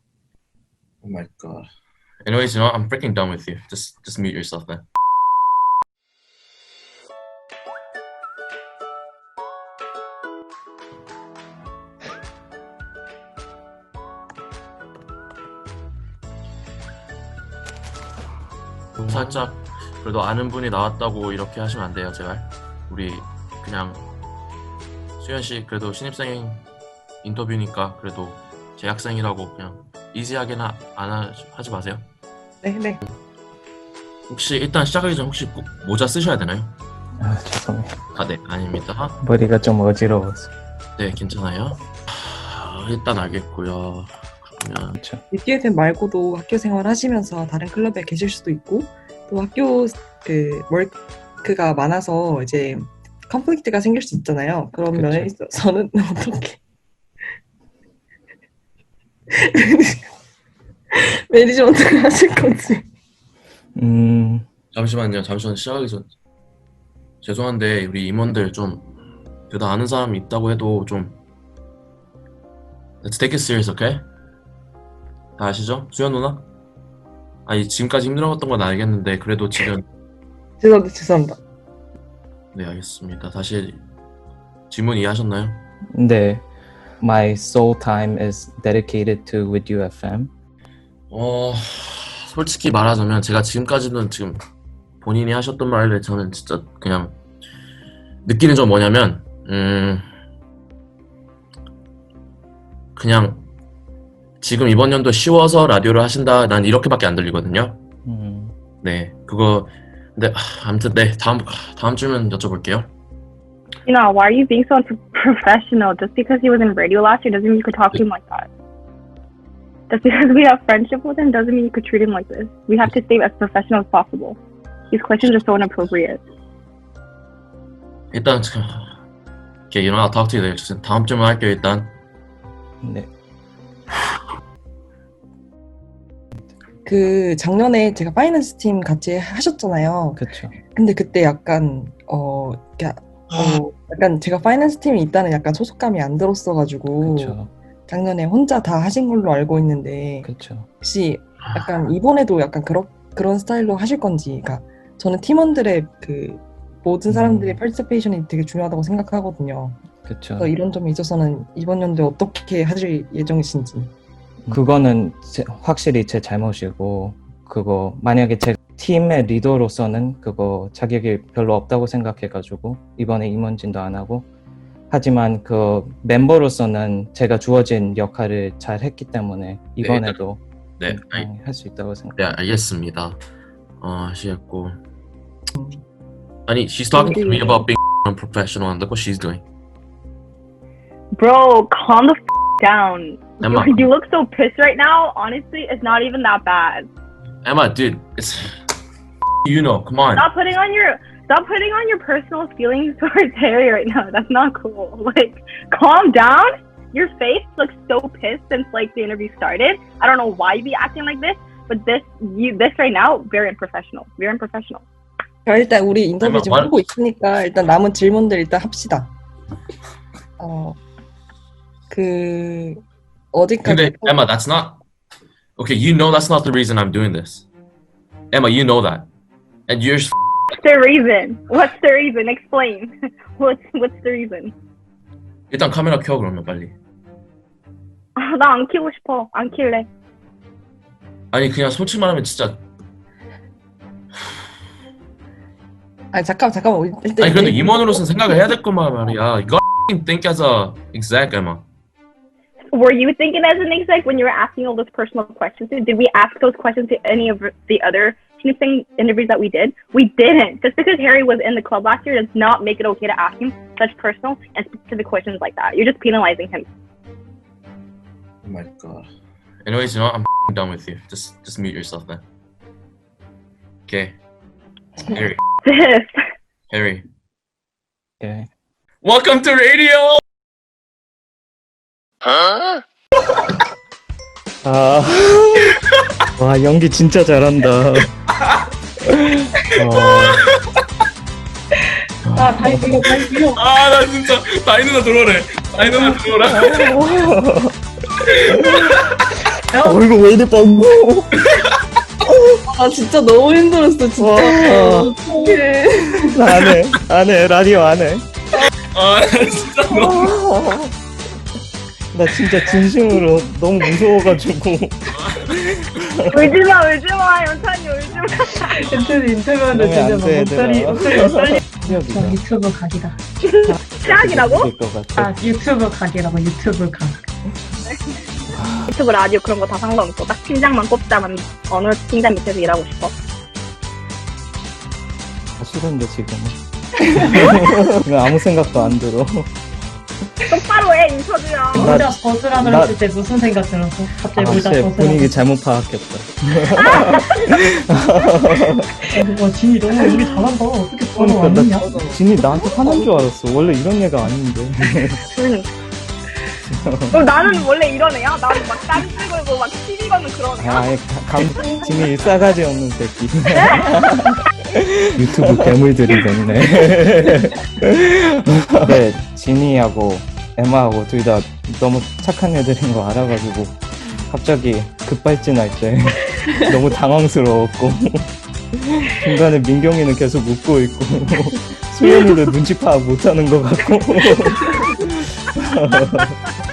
Oh my god. Anyways, you know what? I'm freaking done with you. Just just mute yourself then. 살짝 그래도 아는 분이 나왔다고 이렇게 하시면 안 돼요, 제발. 우리 그냥 수현 씨 그래도 신입생 인터뷰니까 그래도 재학생이라고 그냥 이지하게나 안 하, 하지 마세요 네, 네. 혹시 일단 시작하기 전 혹시 꼭 모자 쓰셔야 되나요? 아 죄송해요. 아 네 아닙니다 머리가 좀 어지러워서. 네 괜찮아요 하, 일단 알겠고요 그러면 그렇죠. BTSM 말고도 학교 생활 하시면서 다른 클럽에 계실 수도 있고 또 학교 그 월크가 많아서 이제 컨플릭트가 생길 수 있잖아요. 그런 그쵸. 면에 있어서는 어떻게 매니지먼트를 하실 건지. 음 잠시만요 잠시만 시작하기 전 죄송한데 우리 임원들 좀 그래도 아는 사람이 있다고 해도 좀 Let's take it serious, okay? 다 아시죠? 수현 누나? 아니 지금까지 힘들었던 건 알겠는데 그래도 지금 죄송합니다. 죄송합니다. 네 알겠습니다 다시 질문 이해하셨나요? 네. My soul time is dedicated to With You FM. 어 솔직히 말하자면 제가 지금까지는 지금 본인이 하셨던 말을 저는 진짜 그냥 느끼는 점 뭐냐면 음 그냥 지금 이번 연도 쉬워서 라디오를 하신다 난 이렇게밖에 안 들리거든요 음, 네 그거 네, 아무튼 네 다음 다음 질문 여쭤볼게요. You know, why are you being so unprofessional? Just because he was in radio last year doesn't mean you could talk to him like that. Just because we have friendship with him doesn't mean you could treat him like this. We have to stay as professional as possible. These questions are so inappropriate. 일단 okay, you know, I'll talk to you later. 다음 질문 할게요 일단. 네. 그 작년에 제가 파이낸스 팀 같이 하셨잖아요. 그렇죠. 근데 그때 약간 어, 어 약간 제가 파이낸스 팀이 있다는 약간 소속감이 안 들었어가지고 그렇죠. 작년에 혼자 다 하신 걸로 알고 있는데 그렇죠. 혹시 약간 이번에도 약간 그런 그런 스타일로 하실 건지, 그러니까 저는 팀원들의 그 모든 사람들의 음. 파티시페이션이 되게 중요하다고 생각하거든요. 그렇죠. 이런 점에 있어서는 이번 연도에 어떻게 하실 예정이신지. 그거는 제- 확실히 제 잘못이고 그거 만약에 제 팀의 리더로서는 그거 자격이 별로 없다고 생각해가지고 이번에 임원진도 안 하고 하지만 그 멤버로서는 제가 주어진 역할을 잘 했기 때문에 이번에도 네 아니, 할수 있다고 생각. 네 알겠습니다. 어 아시겠고. 아니 she's talking to me about being unprofessional and look what she's doing. Bro, calm the f- down. Emma, you, you, look so pissed right now. Honestly, it's not even that bad. Emma, dude, it's you know. Come on. Stop putting on your stop putting on your personal feelings towards Harry right now. That's not cool. Like, calm down. Your face looks so pissed since like the interview started. I don't know why you be acting like this, but this you this right now very unprofessional. Very unprofessional. 자, 일단 우리 인터뷰 지금 하고 있으니까 일단 남은 질문들 일단 합시다. 어. 그 어디까지? 근데 Emma, that's not okay. You know that's not the reason I'm doing this. Emma, you know that, and you're. What's the reason? What's the reason? Explain. What's What's the reason? 일단 카메라 켜 그러면 빨리. 아, 나 안 키고 싶어. 안 켤래. 아니 그냥 솔직히 말하면 진짜. 아 잠깐 잠깐만. 일단 아니 그래도 임원으로서는 생각을 해야 될 것만 말이야. 이거 a exact Emma. Were you thinking as an exec when you were asking all those personal questions? Did we ask those questions to any of the other thing interviews that we did? We didn't. Just because Harry was in the club last year does not make it okay to ask him such personal and specific questions like that. You're just penalizing him. Oh my god. Anyways, you know what? I'm done with you. Just just mute yourself then. Okay. Harry. This. Harry. Okay. Welcome to radio. 아, 와 연기 진짜 잘한다. 어, 아 다이 비교 다이 비교 아 나 진짜 나이 누나 들어오래 나이 누나 들어오라 얼굴 왜 이리 뻔고? 아 진짜 너무 힘들었어 진짜. 어떡해. 안 해 안 해 라디오 안 해. 아 나 진짜 너무 나 진짜 진심으로 너무 무서워가지고 울지마 울지마 연찬이 울지마 인터뷰 인터뷰하는데 그러면 진짜 안 돼, 막 목소리 얘들아. 목소리 떨리. 저 유튜브 각이다? 될것 같아. 아 유튜브 각이라고 유튜브 각 유튜브 라디오 그런 거 다 상관없어 딱 팀장만 꼽자면 어느 팀장 밑에서 일하고 싶어 다 싫은데 지금은. 아무 생각도 안 들어. 똑바로 해 인터뷰야 나- 모자 벗으라 나- 그랬을 때 무슨 생각 들었어? 갑자기 아, 쟤 벗으라 분위기 잘못 파악했다. 와 진이 너무 연기 잘한다 어떻게 바로 그러니까 왔느냐? 나 진이 나한테 화난 줄 알았어. 원래 이런 애가 아닌데. 응. 그럼 나는 원래 이런 애야? 나는 막 딴지 걸고 막 TV 거는 그런 애야? 아, 감, 진이 싸가지 없는 새끼. 유튜브 괴물들이 됐네. 네, 진이하고 에마하고 둘 다 너무 착한 애들인 거 알아가지고 갑자기 급발진할 때 너무 당황스러웠고 중간에 민경이는 계속 웃고 있고 수연이도 눈치 파악 못하는 것 같고